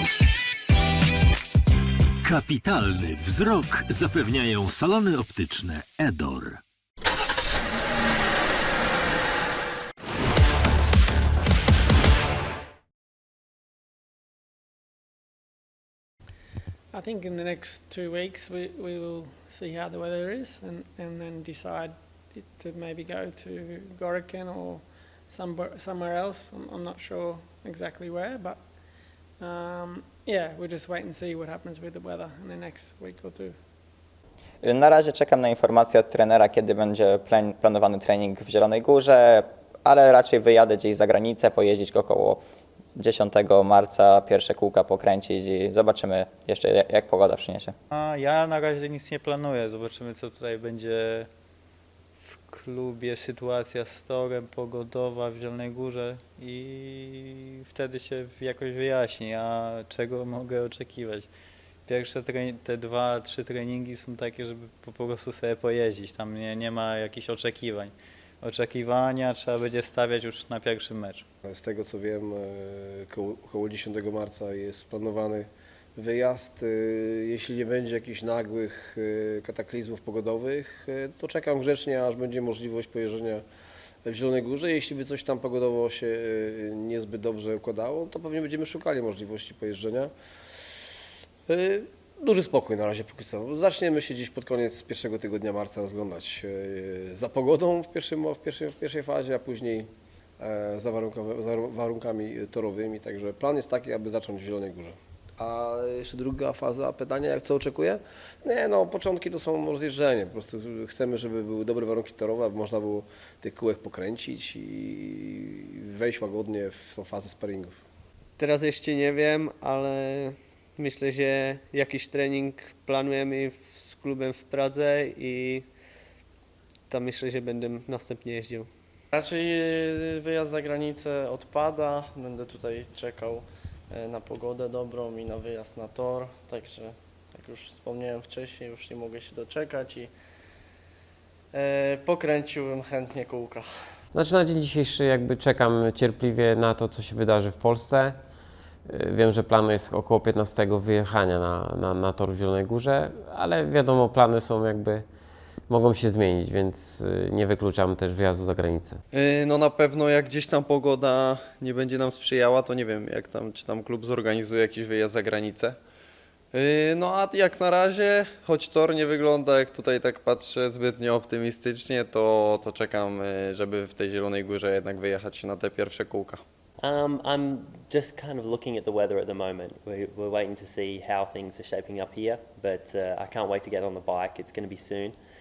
Kapitalny wzrok zapewniają salony optyczne Edor. I think in the next two weeks we, we will see how the weather is and, and then decide to maybe go to Gorican or somewhere, somewhere else. I'm, I'm not sure exactly where, but um, yeah, we'll just wait and see what happens with the weather in the next week or two. Na razie czekam na informację od trenera, kiedy będzie plan- planowany trening w Zielonej Górze, ale raczej wyjadę gdzieś za granicę, pojeździć około 10 marca, pierwsze kółka pokręcić i zobaczymy jeszcze jak, jak pogoda przyniesie. A ja na razie nic nie planuję. Zobaczymy, co tutaj będzie w klubie. Sytuacja z torem pogodowa w Zielonej Górze i wtedy się jakoś wyjaśni, a czego mogę oczekiwać. Pierwsze te dwa, trzy treningi są takie, żeby po prostu sobie pojeździć. Tam nie, nie ma jakichś oczekiwań. Oczekiwania trzeba będzie stawiać już na pierwszy mecz. Z tego co wiem, e, koło, koło 10 marca jest planowany wyjazd. E, Jeśli nie będzie jakichś nagłych e, kataklizmów pogodowych, e, to czekam grzecznie, aż będzie możliwość pojeżdżenia w Zielonej Górze. Jeśli by coś tam pogodowo się e, niezbyt dobrze układało, to pewnie będziemy szukali możliwości pojeżdżenia. Duży spokój na razie póki co. Zaczniemy się dziś pod koniec pierwszego tygodnia marca rozglądać e, za pogodą w, pierwszym, w, pierwszej, w pierwszej fazie, a później e, za, warunkowe, za warunkami torowymi. Także plan jest taki, aby zacząć w Zielonej Górze. A jeszcze druga faza pytania, jak co oczekuję? Nie, no początki to są rozjeżdżenie. Po prostu chcemy, żeby były dobre warunki torowe, aby można było tych kółek pokręcić i wejść łagodnie w tą fazę sparingów. Teraz jeszcze nie wiem, ale myślę, że jakiś trening planujemy z klubem w Pradze i tam myślę, że będę następnie jeździł. Raczej e, wyjazd za granicę odpada. Będę tutaj czekał e, na pogodę dobrą i na wyjazd na tor. Także, jak już wspomniałem wcześniej, już nie mogę się doczekać i e, pokręciłbym chętnie kółka. Znaczy na dzień dzisiejszy jakby czekam cierpliwie na to, co się wydarzy w Polsce. Y, Wiem, że planu jest około 15 wyjechania na, na, na tor w Zielonej Górze, ale wiadomo, plany są jakby, mogą się zmienić, więc y, nie wykluczam też wyjazdu za granicę. Yy, No na pewno jak gdzieś tam pogoda nie będzie nam sprzyjała, to nie wiem, jak tam, czy tam klub zorganizuje jakiś wyjazd za granicę. No a jak na razie, choć tor nie wygląda, jak tutaj tak patrzę, zbytnio optymistycznie, to, to czekam, żeby w tej Zielonej Górze jednak wyjechać na te pierwsze kółka. Um, I'm just kind of looking at the weather at the moment. We, we're waiting to see how things are shaping up here, but uh, I can't wait to get on the bike. It's going to be soon.